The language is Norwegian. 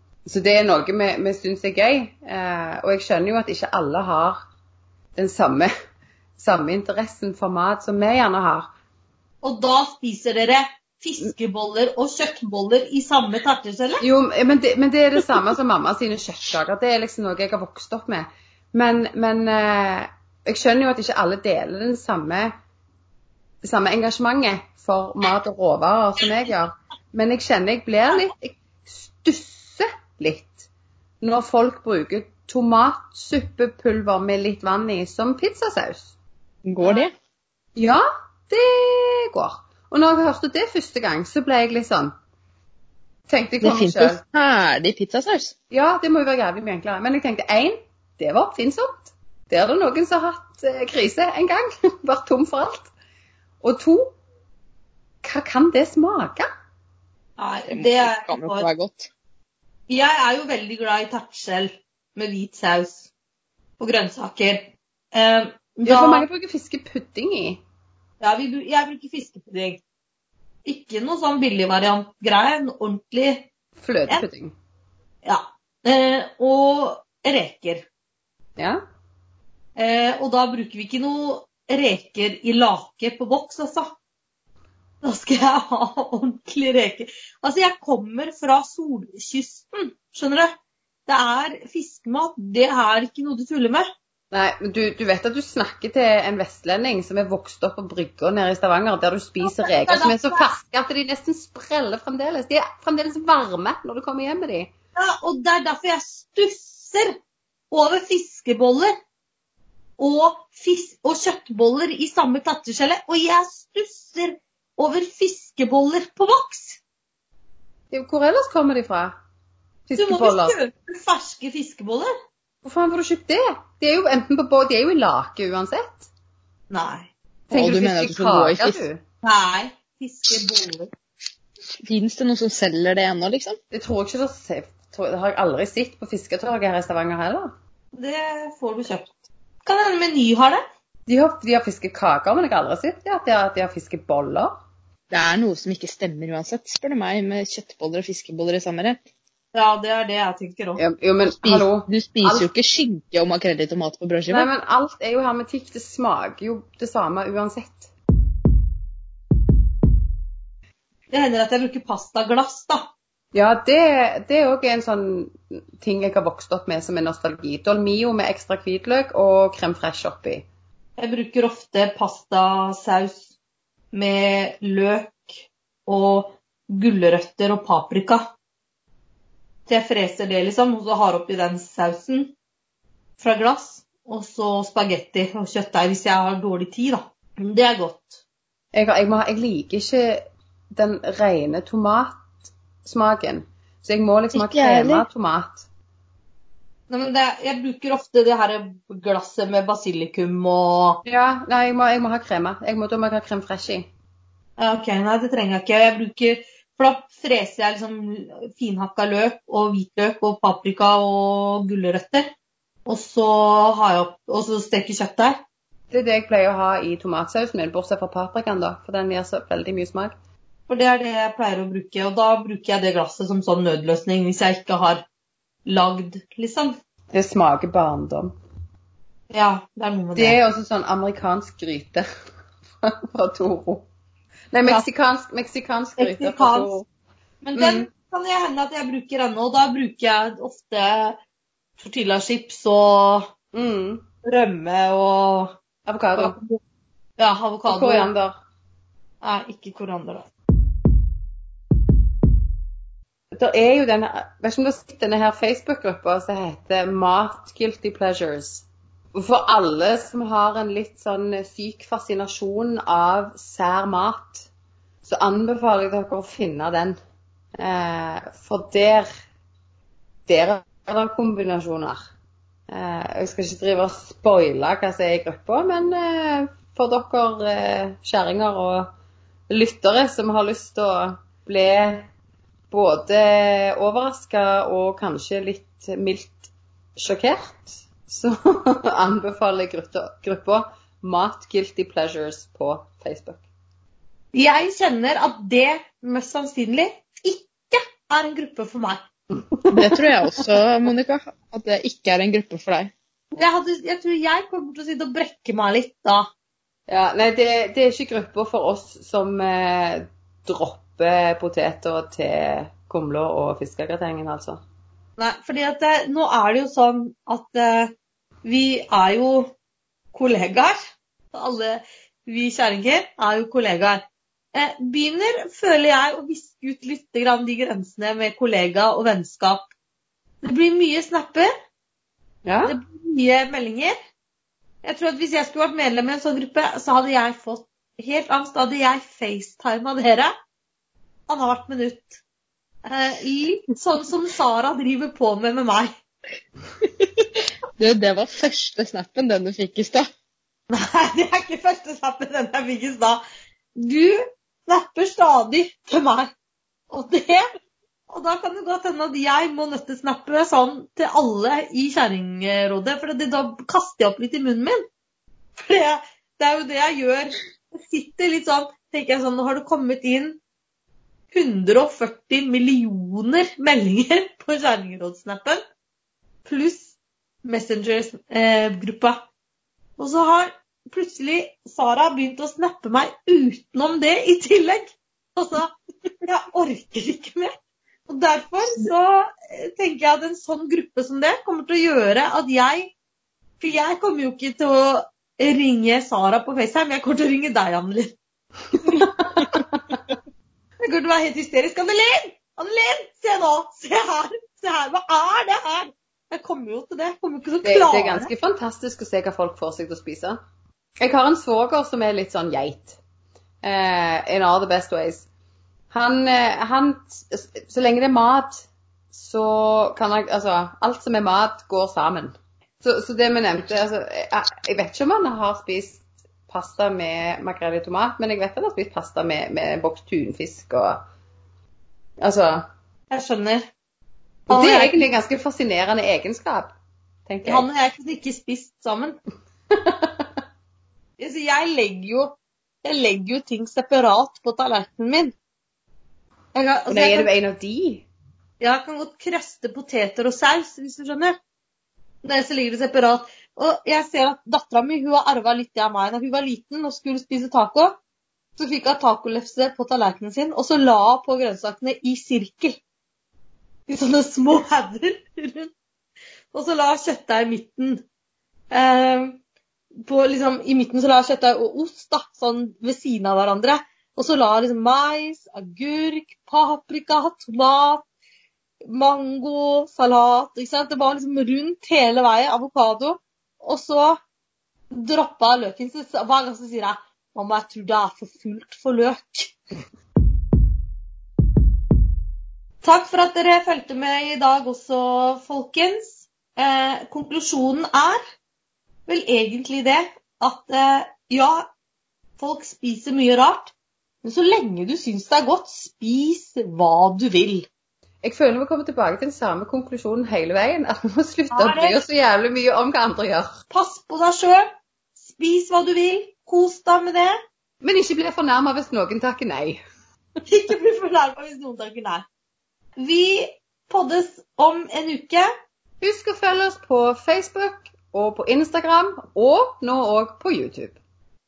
så det er noe vi, vi syns er gøy. Eh, og jeg skjønner jo at ikke alle har den samme, samme interessen for mat som vi gjerne har. Og da spiser dere fiskeboller og kjøttboller i samme tarteselle? Jo, men det, men det er det samme som mamma sine kjøttkaker. Det er liksom noe jeg har vokst opp med. Men, men eh, jeg skjønner jo at ikke alle deler den samme, samme engasjementet for mat og råvarer som jeg gjør. Men jeg kjenner jeg blir litt Jeg stusser litt når folk bruker tomatsuppepulver med litt vann i som pizzasaus. Går det? Ja, det går. Og når jeg hørte det første gang, så ble jeg litt sånn Tenkte jeg på meg sjøl. Det fins jo ferdig pizzasaus. Ja, det må jo være jævlig mye enklere. Men jeg tenkte én, det var oppfinnsomt. Det er det noen som har hatt eh, krise en gang. Vært tom for alt. Og to, hva kan det smake? Nei, Det det er kan jo ikke være godt. Jeg er jo veldig glad i tartskjell med hvit saus og grønnsaker. Eh, Ja, da, for mange bruker fiskepudding i. ja, vi, jeg bruker fiskepudding. Ikke noe sånn billigvariant-greie. En ordentlig Fløtepudding. Ja. Eh, og reker. Ja. Eh, og da bruker vi ikke noe reker i lake på boks, altså. Da skal jeg ha ordentlige reker. Altså, jeg kommer fra solkysten, skjønner du. Det er fiskemat. Det er ikke noe du tuller med. Nei, men du, du vet at du snakker til en vestlending som er vokst opp på brygga nede i Stavanger, der du spiser reker som er så ferske at de nesten spreller fremdeles. De er fremdeles varme når du kommer hjem med de. Ja, og det er derfor jeg stusser over fiskeboller og, fis og kjøttboller i samme tatteskjelle. Og jeg stusser over fiskeboller på voks. Hvor ellers kommer de fra? Du må jo kjøpe ferske fiskeboller. Hvor faen får du kjøpt det? De er jo enten på båt, de er jo i lake uansett. Nei. Tenker du du mener at du skal gå i fisk- Nei, fiskeboller. Fins det noen som selger det ennå, liksom? Det tror jeg ikke det, tror- det har jeg aldri sett på fisketorget her i Stavanger heller. Det får du kjøpt. Kan hende Meny har det. De har, de har fiskekaker, men jeg har aldri sett ja, at de har, de har fiskeboller. Det er noe som ikke stemmer uansett, spør du meg, med kjøttboller og fiskeboller i samme rett. Ja, det er det jeg tenker òg. Jo, jo, men Spis, hallo. du spiser Alt- jo ikke skinke og makrell i tomat på Nei, men alt er jo hermetikk. Det smaker jo det samme uansett. Det hender at jeg bruker pastaglass, da. Ja, det, det er òg en sånn ting jeg har vokst opp med som er nostalgi. Dolmio med ekstra hvitløk og crème fresh oppi. Jeg bruker ofte pastasaus med løk og gulrøtter og paprika. Så jeg freser det, liksom, og så har oppi den sausen fra glass. Og så spagetti og kjøttdeig hvis jeg har dårlig tid, da. Det er godt. Jeg, jeg, må, jeg liker ikke den rene tomatsmaken. Så jeg må liksom ha krema tomat. Nei, men det, jeg bruker ofte det her glasset med basilikum og Ja, nei, jeg må, jeg må ha krema. Jeg må, da må jeg ha crème fresh i. Ja, OK, nei, det trenger jeg ikke. Jeg bruker For da freser jeg liksom finhakka løk og hvitløk og paprika og gulrøtter. Og så har jeg opp Og så steker kjøttet. Det er det jeg pleier å ha i tomatsausen min, bortsett fra paprikaen, da. For den gir så veldig mye smak. For det er det jeg pleier å bruke. Og da bruker jeg det glasset som sånn nødløsning hvis jeg ikke har lagd, liksom. Det smaker barndom. Ja, det er noe med Det det. er også sånn amerikansk gryte fra Toro. Nei, meksikansk, meksikansk gryte fra Toro. Men den Mm. kan det hende at jeg bruker ennå. Da bruker jeg ofte tortillachips og Mm. rømme og Avokado. Ja, Og avokado. koriander. Nei, ikke koriander, da. Det er jo denne, vet ikke om det sitter denne her Facebook-gruppa som heter Mat Guilty Pleasures. For alle som har en litt sånn syk fascinasjon av sær mat, så anbefaler jeg dere å finne den. Eh, for der, der er det kombinasjoner. Eh, jeg skal ikke drive og spoile hva som er i gruppa, men eh, for dere eh, kjerringer og lyttere som har lyst til å bli både overraska og kanskje litt mildt sjokkert, så anbefaler jeg gruppa, gruppa Mat Guilty Pleasures på Facebook. Jeg kjenner at det mest sannsynlig ikke er en gruppe for meg. Det tror jeg også, Monica. At det ikke er en gruppe for deg. Jeg, hadde, jeg tror jeg kommer til å sitte og brekke meg litt da. Ja, nei, det, det er ikke grupper for oss som eh, dropper poteter til kumler og fiskegratengen, altså. Nei, fordi at det, nå er det jo sånn at eh, vi er jo kollegaer. Alle vi kjerringer er jo kollegaer. Eh, begynner, føler jeg, å viske ut litt grann de grensene med kollega og vennskap. Det blir mye snapper, Ja? det blir mye meldinger. Jeg tror at Hvis jeg skulle vært medlem i en sånn gruppe, så hadde jeg fått helt angst. Da hadde jeg facetima dere annethvert minutt. Eh, litt sånn som Sara driver på med med meg. Du, det var første snappen den du fikk i stad. Nei, det er ikke første snappen den jeg fikk i stad. Du snapper stadig til meg. Og det Og da kan det godt hende at jeg må nøttesnappe sånn til alle i Kjerringrådet. For da kaster jeg opp litt i munnen min. For det, det er jo det jeg gjør. Jeg sitter litt sånn tenker jeg sånn, Nå har du kommet inn 140 millioner meldinger på Kjerringrådsnappen. Pluss Messenger-gruppa. Og så har plutselig Sara begynt å snappe meg utenom det i tillegg. Altså, jeg orker ikke mer. Og derfor så eh, tenker jeg at en sånn gruppe som det kommer til å gjøre at jeg For jeg kommer jo ikke til å ringe Sara på FaceTime, jeg kommer til å ringe deg, Annelin. Jeg kommer til å være helt hysterisk. Annelin! Annelin! Se nå! Se her! Se her! Hva er det her? Jeg kommer jo til det. Jeg kommer ikke til å Det, det er ganske fantastisk å se hva folk får seg til å spise. Jeg har en svoger som er litt sånn geit. Uh, in all the best ways. Han, eh, han Så lenge det er mat, så kan jeg Altså, alt som er mat, går sammen. Så, så det vi nevnte altså, jeg, jeg vet ikke om han har spist pasta med makrell i tomat, men jeg vet at jeg har spist pasta med, med boks tunfisk og Altså Jeg skjønner. Og det er egentlig en ganske fascinerende egenskap, tenker jeg. Han og jeg kunne ikke spist sammen. Jeg legger jo jeg legger jo ting separat på tallerkenen min. Kan- altså, Nei, er du en av de? Jeg kan godt krøste poteter og saus, hvis du skjønner. Det så ligger det separat. Og jeg ser at dattera mi hun har arva litt av meg. Da hun var liten og skulle spise taco, så fikk hun tacolefse på tallerkenen sin, og så la hun på grønnsakene i sirkel. I sånne små hauger rundt. Og så la hun kjøttdeig i midten. Eh, på, liksom, I midten så la hun kjøttdeig og ost da, sånn ved siden av hverandre. Og så la hun liksom mais, agurk, paprika, tomat, mango, salat. ikke sant? Det var liksom rundt hele veien. Avokado. Og så droppa løken. sin. hver gang så sier jeg Mamma, jeg tror det er for fullt for løk. Takk for at dere fulgte med i dag også, folkens. Eh, konklusjonen er vel egentlig det at eh, ja, folk spiser mye rart. Men så lenge du syns det er godt, spis hva du vil. Jeg føler vi kommer tilbake til den samme konklusjonen hele veien. At vi må slutte å bry oss så jævlig mye om hva andre gjør. Pass på deg sjøl. Spis hva du vil. Kos deg med det. Men ikke bli fornærma hvis noen takker nei. Ikke bli fornærma hvis noen takker nei. Vi poddes om en uke. Husk å følge oss på Facebook og på Instagram, og nå òg på YouTube.